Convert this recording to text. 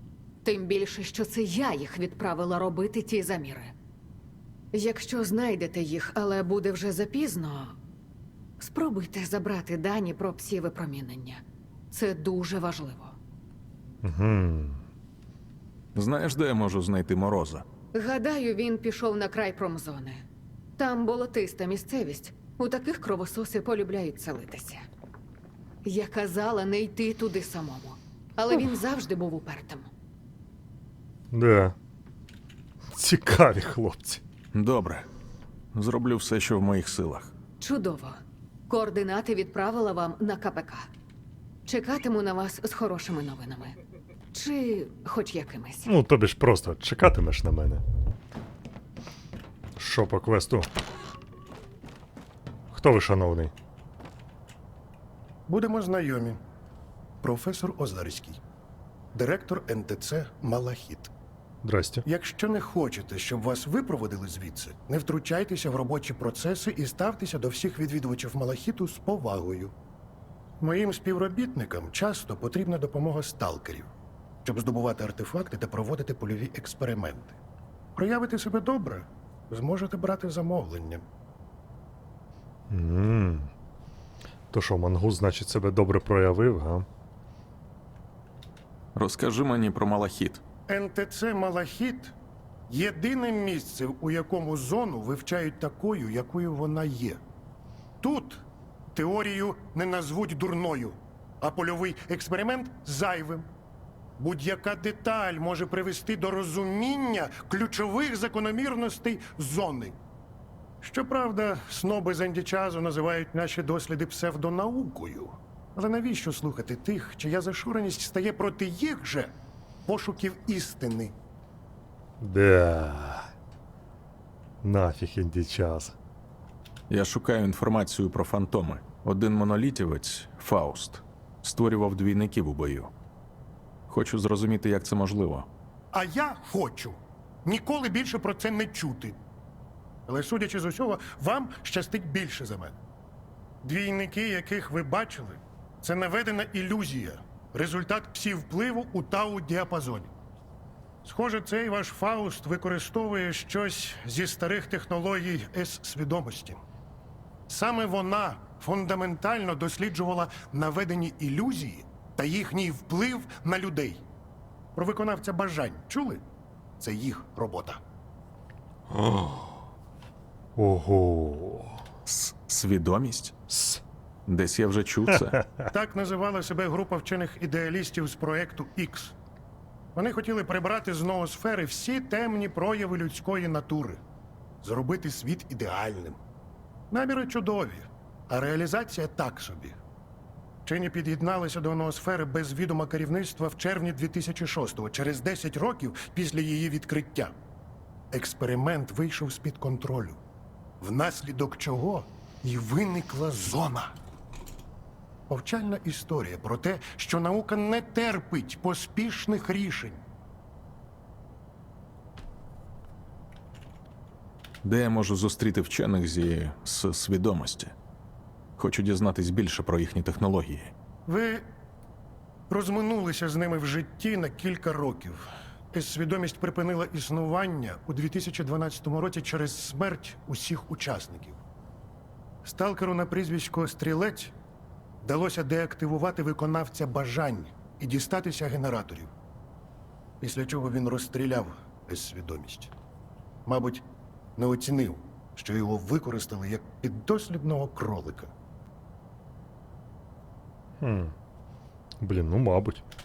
Тим більше, що це я їх відправила робити ті заміри. Якщо знайдете їх, але буде вже запізно, спробуйте забрати дані про псі-випромінення. Це дуже важливо. Угу. Знаєш, де я можу знайти мороза? Гадаю, він пішов на край промзони. Там болотиста місцевість. У таких кровососи полюбляють селитися. Я казала не йти туди самому, але він завжди був упертим. Да. Цікаві хлопці. Добре. Зроблю все, що в моїх силах. Чудово. Координати відправила вам на КПК. Чекатиму на вас з хорошими новинами. Чи хоч якимись. Ну, тобі ж просто чекатимеш на мене. Що по квесту? Хто ви, шановний? Будемо знайомі. Професор Озарський, директор НТЦ Малахіт. Здрасте. Якщо не хочете, щоб вас випроводили звідси, не втручайтеся в робочі процеси і ставтеся до всіх відвідувачів Малахіту з повагою. Моїм співробітникам часто потрібна допомога сталкерів, щоб здобувати артефакти та проводити польові експерименти. Проявити себе добре, зможете брати замовлення. м То що, мангус, значить, себе добре проявив, га? Розкажи мені про малахіт. НТЦ Малахіт єдине місце, у якому зону вивчають такою, якою вона є. Тут теорію не назвуть дурною, а польовий експеримент зайвим. Будь-яка деталь може привести до розуміння ключових закономірностей зони. Щоправда, сноби з андічазу називають наші досліди псевдонаукою. Але навіщо слухати тих, чия зашуреність стає проти їх же пошуків істини? Да. Нафіг інді час. Я шукаю інформацію про фантоми. Один монолітівець, Фауст, створював двійників у бою. Хочу зрозуміти, як це можливо. А я хочу ніколи більше про це не чути. Але, судячи з усього, вам щастить більше за мене. Двійники, яких ви бачили, це наведена ілюзія, результат псівпливу у тау діапазоні. Схоже, цей ваш Фауст використовує щось зі старих технологій С-свідомості. Саме вона фундаментально досліджувала наведені ілюзії та їхній вплив на людей. Про виконавця бажань чули? Це їх робота. Ого. С свідомість? Десь я вже чув це. Так називала себе група вчених ідеалістів з проекту X. Вони хотіли прибрати з ноосфери всі темні прояви людської натури, зробити світ ідеальним. Наміри чудові, а реалізація так собі. Вчені під'єдналися до ноосфери без відома керівництва в червні 2006-го, через 10 років після її відкриття. Експеримент вийшов з-під контролю, внаслідок чого і виникла зона. Повчальна історія про те, що наука не терпить поспішних рішень. Де я можу зустріти вчених зі з свідомості? Хочу дізнатись більше про їхні технології. Ви розминулися з ними в житті на кілька років. Свідомість припинила існування у 2012 році через смерть усіх учасників. Сталкеру на прізвисько Стрілець вдалося деактивувати виконавця бажань і дістатися генераторів. Після чого він розстріляв безсвідомість. Мабуть, не оцінив, що його використали як піддослідного кролика. Хм. Блін, ну мабуть.